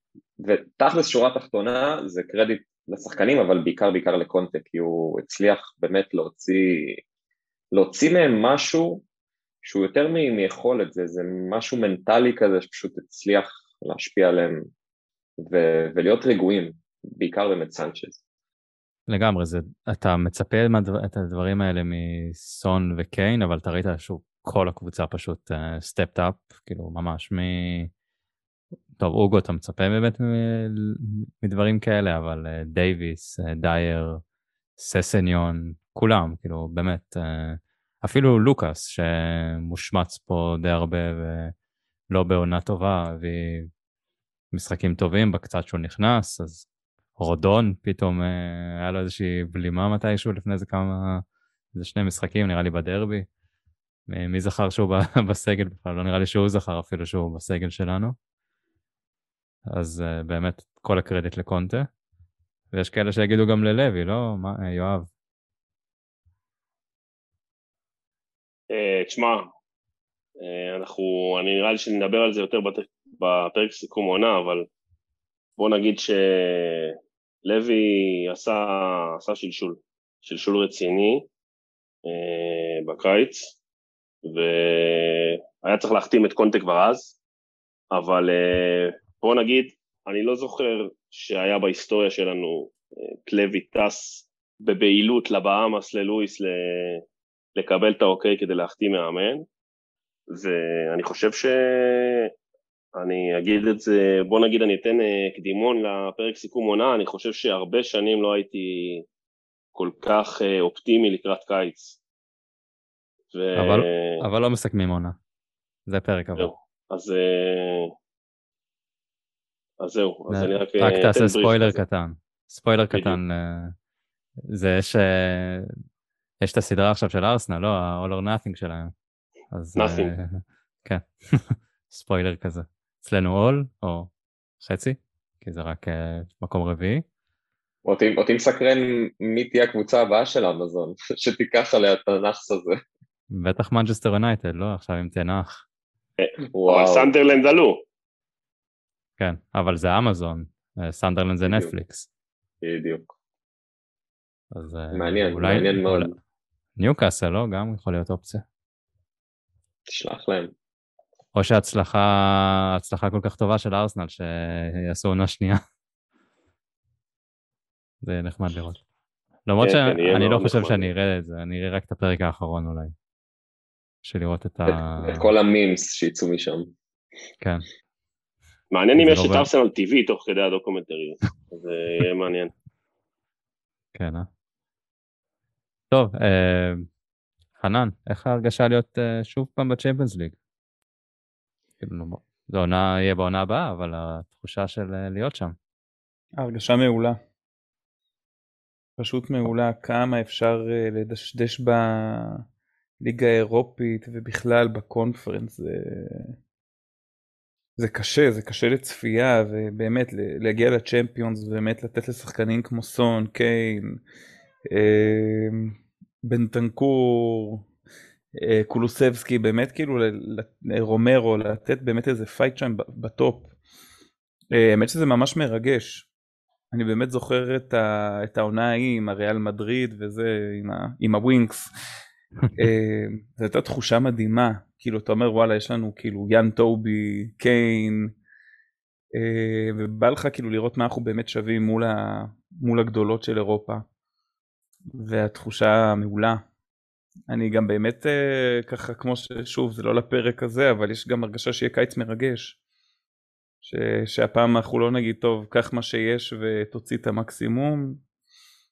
ותכלס שורה תחתונה זה קרדיט לשחקנים, אבל בעיקר בעיקר לקונטה, כי הוא הצליח באמת להוציא, להוציא מהם משהו שהוא יותר מיכולת, זה, זה משהו מנטלי כזה שפשוט הצליח להשפיע עליהם ו- ולהיות רגועים, בעיקר באמת סנצ'ז. לגמרי, זה, אתה מצפה מהדבר, את הדברים האלה מסון וקיין, אבל אתה ראית שוב, כל הקבוצה פשוט סטפט uh, אפ, כאילו ממש מ... טוב, אוגו, אתה מצפה באמת מדברים כאלה, אבל uh, דייוויס, uh, דייר, ססניון, כולם, כאילו, באמת, uh, אפילו לוקאס, שמושמץ פה די הרבה ולא בעונה טובה, הביא משחקים טובים בקצת שהוא נכנס, אז רודון פתאום אה, היה לו איזושהי בלימה מתישהו לפני איזה כמה, איזה שני משחקים, נראה לי בדרבי. מי זכר שהוא בסגל בכלל? לא נראה לי שהוא זכר אפילו שהוא בסגל שלנו. אז uh, באמת כל הקרדיט לקונטה. ויש כאלה שיגידו גם ללוי, לא? מה, אה, יואב? תשמע, אנחנו, אני נראה לי שנדבר על זה יותר בפרק סיכום עונה, אבל בוא נגיד שלוי עשה, עשה שלשול, שלשול רציני אה, בקיץ, והיה צריך להחתים את קונטה כבר אז, אבל אה, בוא נגיד, אני לא זוכר שהיה בהיסטוריה שלנו את לוי טס בבהילות לבאמאס ללואיס לקבל את האוקיי כדי להחתים מאמן, ואני חושב ש... אני אגיד את זה, בוא נגיד אני אתן אה, קדימון לפרק סיכום עונה, אני חושב שהרבה שנים לא הייתי כל כך אה, אופטימי לקראת קיץ. ו... אבל, אבל לא מסכמים עונה, זה פרק הבא. אז, אה, אז זהו, אז אני רק... רק תעשה ספוילר קטן, ספוילר. קטן, זה יש, יש את הסדרה עכשיו של ארסנל, לא, ה-all or nothing שלהם. אז, nothing. כן, ספוילר כזה. אצלנו עול, או חצי, כי זה רק מקום רביעי. אותי, אותי מסקרן מי תהיה הקבוצה הבאה של אמזון, שתיקח עליה את הנאחס הזה. בטח מנג'סטר יונייטד, לא? עכשיו עם תנח. אה, וואו. סנדרלנד עלו. כן, אבל זה אמזון, אה, סנדרלנד זה נטפליקס. בדיוק. אז מעניין, אולי, מעניין מאוד. ניוקאסל, לא? גם יכול להיות אופציה. תשלח להם. או שהצלחה, הצלחה כל כך טובה של ארסנל שיעשו עונה שנייה. זה נחמד לראות. למרות כן, שאני כן, לא חושב שאני אראה את זה, אני אראה רק את הפרק האחרון אולי. בשביל לראות את ה... את כל המימס שיצאו משם. כן. מעניין אם יש את ארסנל TV תוך כדי הדוקומנטרי, זה יהיה מעניין. כן, אה? טוב, אה, חנן, איך ההרגשה להיות אה, שוב פעם בצ'מפיונס ליג? כאילו, זה עונה, יהיה בעונה הבאה, אבל התחושה של אה, להיות שם. הרגשה מעולה. פשוט מעולה כמה אפשר אה, לדשדש בליגה האירופית ובכלל בקונפרנס. זה... זה קשה, זה קשה לצפייה, ובאמת להגיע לצ'מפיונס ובאמת לתת לשחקנים כמו סון, קיין, אה, בנטנקור, אה, קולוסבסקי באמת כאילו לרומרו לתת באמת איזה פייט שם בטופ. אה, האמת שזה ממש מרגש. אני באמת זוכר את, ה, את העונה ההיא עם הריאל מדריד וזה עם, ה, עם הווינקס. אה, זו הייתה תחושה מדהימה כאילו אתה אומר וואלה יש לנו כאילו יאן טובי קיין ובא לך כאילו לראות מה אנחנו באמת שווים מול, ה, מול הגדולות של אירופה והתחושה מעולה אני גם באמת uh, ככה כמו ששוב זה לא לפרק הזה אבל יש גם הרגשה שיהיה קיץ מרגש. ש, שהפעם אנחנו לא נגיד טוב קח מה שיש ותוציא את המקסימום.